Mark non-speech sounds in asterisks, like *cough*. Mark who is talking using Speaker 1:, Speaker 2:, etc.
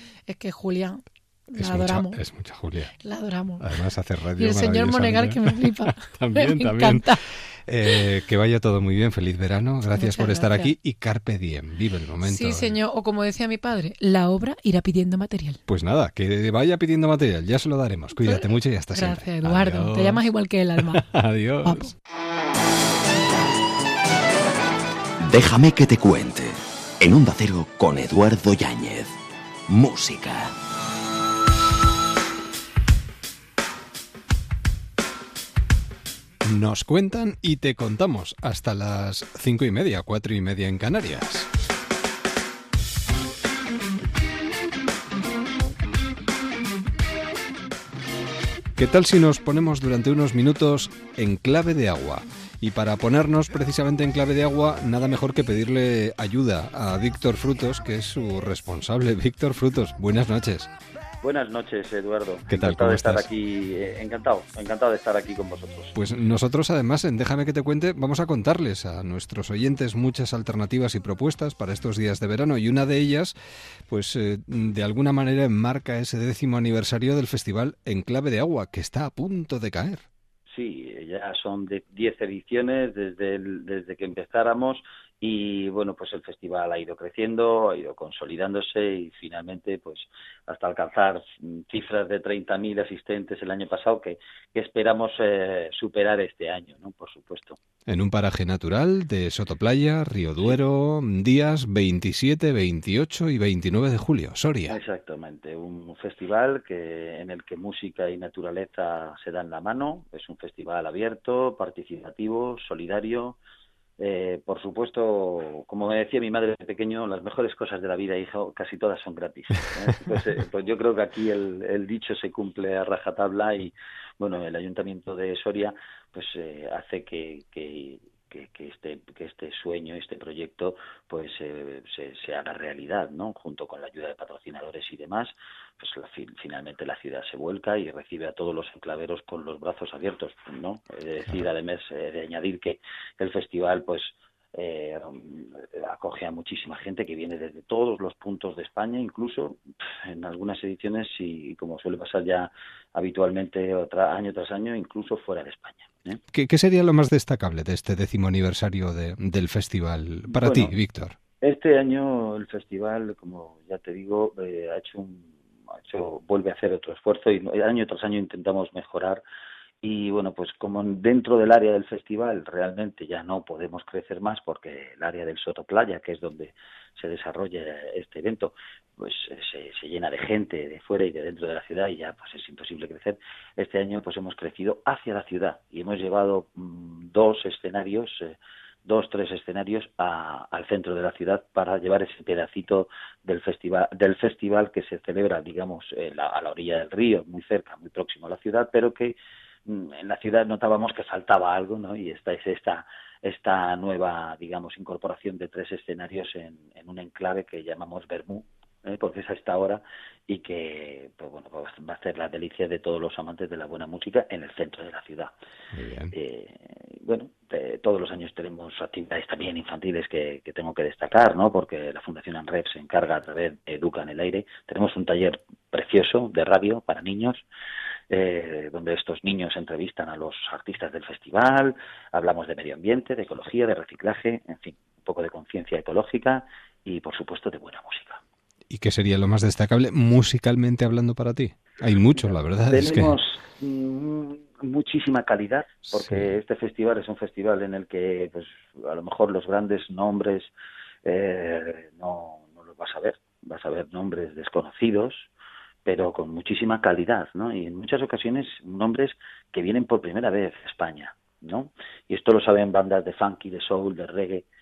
Speaker 1: Es que Julia la
Speaker 2: es
Speaker 1: adoramos.
Speaker 2: Mucha, es mucha Julia.
Speaker 1: La adoramos.
Speaker 2: Además hace radio.
Speaker 1: Y el señor Monegal que me flipa. *laughs*
Speaker 2: también, también. Eh, que vaya todo muy bien. Feliz verano. Gracias por estar aquí y carpe diem. Vive el momento.
Speaker 1: Sí, señor. O como decía mi padre, la obra irá pidiendo material.
Speaker 2: Pues nada, que vaya pidiendo material. Ya se lo daremos. Cuídate mucho y hasta
Speaker 1: Gracias,
Speaker 2: siempre.
Speaker 1: Gracias, Eduardo. Te llamas igual que el alma. *laughs*
Speaker 2: Adiós.
Speaker 3: Déjame que te cuente. En Onda Cero con Eduardo Yáñez. Música.
Speaker 2: Nos cuentan y te contamos hasta las cinco y media, cuatro y media en Canarias. ¿Qué tal si nos ponemos durante unos minutos en clave de agua? Y para ponernos precisamente en clave de agua, nada mejor que pedirle ayuda a Víctor Frutos, que es su responsable. *laughs* Víctor Frutos, buenas noches.
Speaker 4: Buenas noches, Eduardo.
Speaker 2: ¿Qué tal? ¿Cómo
Speaker 4: de
Speaker 2: estar
Speaker 4: aquí, eh, encantado, encantado de estar aquí con vosotros.
Speaker 2: Pues nosotros, además, en Déjame que te cuente, vamos a contarles a nuestros oyentes muchas alternativas y propuestas para estos días de verano y una de ellas, pues eh, de alguna manera enmarca ese décimo aniversario del festival Enclave de Agua, que está a punto de caer.
Speaker 4: Sí, ya son de 10 ediciones desde, desde que empezáramos y bueno pues el festival ha ido creciendo ha ido consolidándose y finalmente pues hasta alcanzar cifras de 30.000 asistentes el año pasado que, esperamos eh, superar este año no por supuesto.
Speaker 2: En un paraje natural de Sotoplaya Río Duero días 27 28 y 29 de julio. Soria.
Speaker 4: Exactamente. Un festival que en el que música y naturaleza se dan la mano. Es un festival abierto participativo solidario eh, por supuesto, como me decía mi madre de pequeño, las mejores cosas de la vida, hijo, casi todas son gratis. ¿eh? *laughs* Pues, eh, pues, yo creo que aquí el, dicho se cumple a rajatabla y, bueno, el Ayuntamiento de Soria pues hace que, que, que, este, que este sueño, este proyecto, pues se, se, haga realidad, ¿no? Junto con la ayuda de patrocinadores y demás, pues finalmente la ciudad se vuelca y recibe a todos los enclaveros con los brazos abiertos, ¿no? Es decir, además eh, de añadir que el festival, pues, eh, acoge a muchísima gente que viene desde todos los puntos de España, incluso en algunas ediciones y como suele pasar ya habitualmente otra, año tras año, incluso fuera de España. ¿Eh?
Speaker 2: ¿Qué, sería lo más destacable de este décimo aniversario del festival para ti, Víctor?
Speaker 4: Este año el festival, como ya te digo, ha hecho un hecho, vuelve a hacer otro esfuerzo y año tras año intentamos mejorar y bueno, pues como dentro del área del festival realmente ya no podemos crecer más porque el área del Soto Playa, que es donde se desarrolla este evento, pues se, se, llena de gente de fuera y de dentro de la ciudad y ya pues es imposible crecer. Este año pues hemos crecido hacia la ciudad y hemos llevado mm, dos escenarios eh, dos, tres escenarios al centro de la ciudad para llevar ese pedacito del festival, del festival que se celebra, digamos, a la orilla del río, muy cerca, muy próximo a la ciudad, pero que en la ciudad notábamos que faltaba algo, ¿no? Y esta es esta esta nueva, digamos, incorporación de tres escenarios en, en un enclave que llamamos Bermú, ¿eh? porque es a esta hora y que pues bueno pues va a ser la delicia de todos los amantes de la buena música en el centro de la ciudad. Eh, bueno, todos los años tenemos actividades también infantiles que, tengo que destacar, ¿no? Porque la Fundación ANREF se encarga a través de Educa en el Aire. Tenemos un taller precioso de radio para niños. Eh, donde estos niños entrevistan a los artistas del festival, hablamos de medio ambiente, de ecología, de reciclaje, en fin, un poco de conciencia ecológica y, por supuesto, de buena música.
Speaker 2: ¿Y qué sería lo más destacable musicalmente hablando para ti? Hay mucho, la verdad.
Speaker 4: Tenemos muchísima calidad, porque este festival es un festival en el que pues, a lo mejor los grandes nombres eh, no, no los vas a ver, vas a ver nombres desconocidos, pero con muchísima calidad, ¿no? Y en muchas ocasiones nombres que vienen por primera vez a España, ¿no? Y esto lo saben bandas de funky, de soul, de reggae